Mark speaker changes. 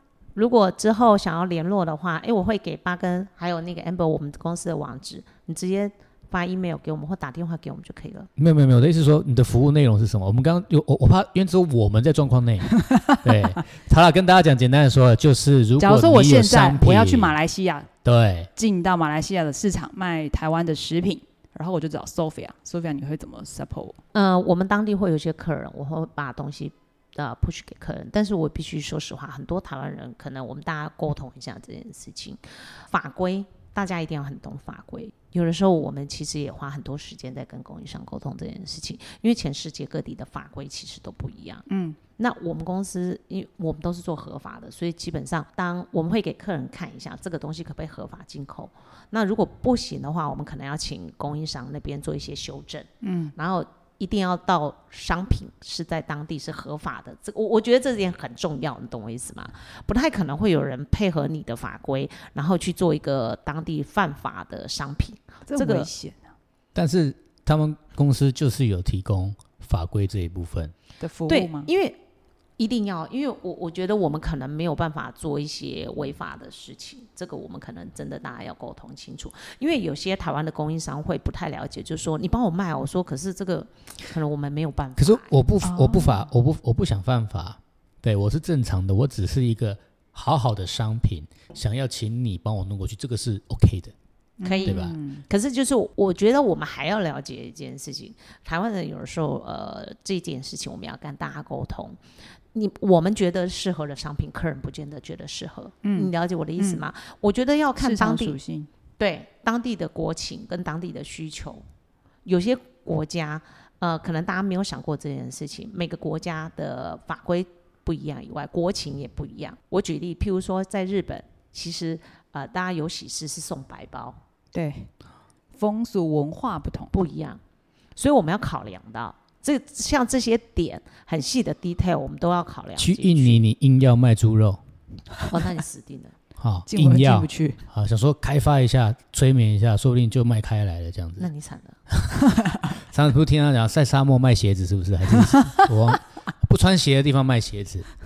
Speaker 1: 如果之后想要联络的话，诶，我会给八根还有那个 Amber 我们公司的网址，你直接发 email 给我们或打电话给我们就可以了。
Speaker 2: 没有没有没有，我的意思是说你的服务内容是什么？我们刚刚有我我怕，因为只有我们在 状况内。对，好了，跟大家讲，简单的说了，就是如果
Speaker 3: 假如说我
Speaker 2: 你有
Speaker 3: 现在
Speaker 2: 商
Speaker 3: 我要
Speaker 2: 品
Speaker 3: 去马来西亚，
Speaker 2: 对，
Speaker 3: 进到马来西亚的市场卖台湾的食品，然后我就找 Sophia，Sophia 你会怎么 support 我？
Speaker 1: 呃，我们当地会有一些客人，我会把东西呃 push 给客人，但是我必须说实话，很多台湾人可能我们大家沟通一下这件事情，法规大家一定要很懂法规。有的时候我们其实也花很多时间在跟供应商沟通这件事情，因为全世界各地的法规其实都不一样。
Speaker 3: 嗯，
Speaker 1: 那我们公司，因为我们都是做合法的，所以基本上当我们会给客人看一下这个东西可不可以合法进口。那如果不行的话，我们可能要请供应商那边做一些修正。嗯，然后一定要到商品是在当地是合法的。这我我觉得这点很重要，你懂我意思吗？不太可能会有人配合你的法规，然后去做一个当地犯法的商品。
Speaker 3: 这
Speaker 1: 这个
Speaker 3: 危险啊
Speaker 2: 但是他们公司就是有提供法规这一部分。
Speaker 3: 的服务
Speaker 1: 对
Speaker 3: 吗，？
Speaker 1: 因为一定要，因为我我觉得我们可能没有办法做一些违法的事情，这个我们可能真的大家要沟通清楚。因为有些台湾的供应商会不太了解，就说你帮我卖哦，我说可是这个可能我们没有办法。
Speaker 2: 可是我不、
Speaker 3: 哦
Speaker 2: 我不法我不我不想犯法，对我是正常的，我只是一个好好的商品，想要请你帮我弄过去，这个是 OK 的。
Speaker 1: 可以
Speaker 2: 对吧
Speaker 3: 嗯
Speaker 1: 可是就是我觉得我们还要了解一件事情，台湾人有的时候呃这件事情我们要跟大家沟通。你我们觉得适合的商品，客人不见得觉得适合。嗯，你了解我的意思吗？我觉得要看
Speaker 3: 嗯市
Speaker 1: 当
Speaker 3: 场
Speaker 1: 地
Speaker 3: 属性，
Speaker 1: 对当地的国情跟当地的需求，有些国家呃，可能大家没有想过这件事情，每个国家的法规不一样以外，国情也不一样。我举例，譬如说在日本，其实呃，大家有喜事是送白包，
Speaker 3: 对，风俗文化不同，
Speaker 1: 不一样，所以我们要考量到这像这些点很细的 detail，我们都要考量
Speaker 2: 去
Speaker 1: 进
Speaker 2: 印尼你硬要卖猪肉，
Speaker 1: 哦，那你死定了。
Speaker 2: 好、
Speaker 3: 进
Speaker 2: 硬
Speaker 3: 我进
Speaker 2: 要
Speaker 3: 不去，
Speaker 2: 啊，想说开发一下，催眠一下，说不定就卖开来了这样子
Speaker 1: 那。你惨了。
Speaker 2: 上次不是听他讲在沙漠卖鞋子是不是？还是 我忘不穿鞋的地方卖鞋子？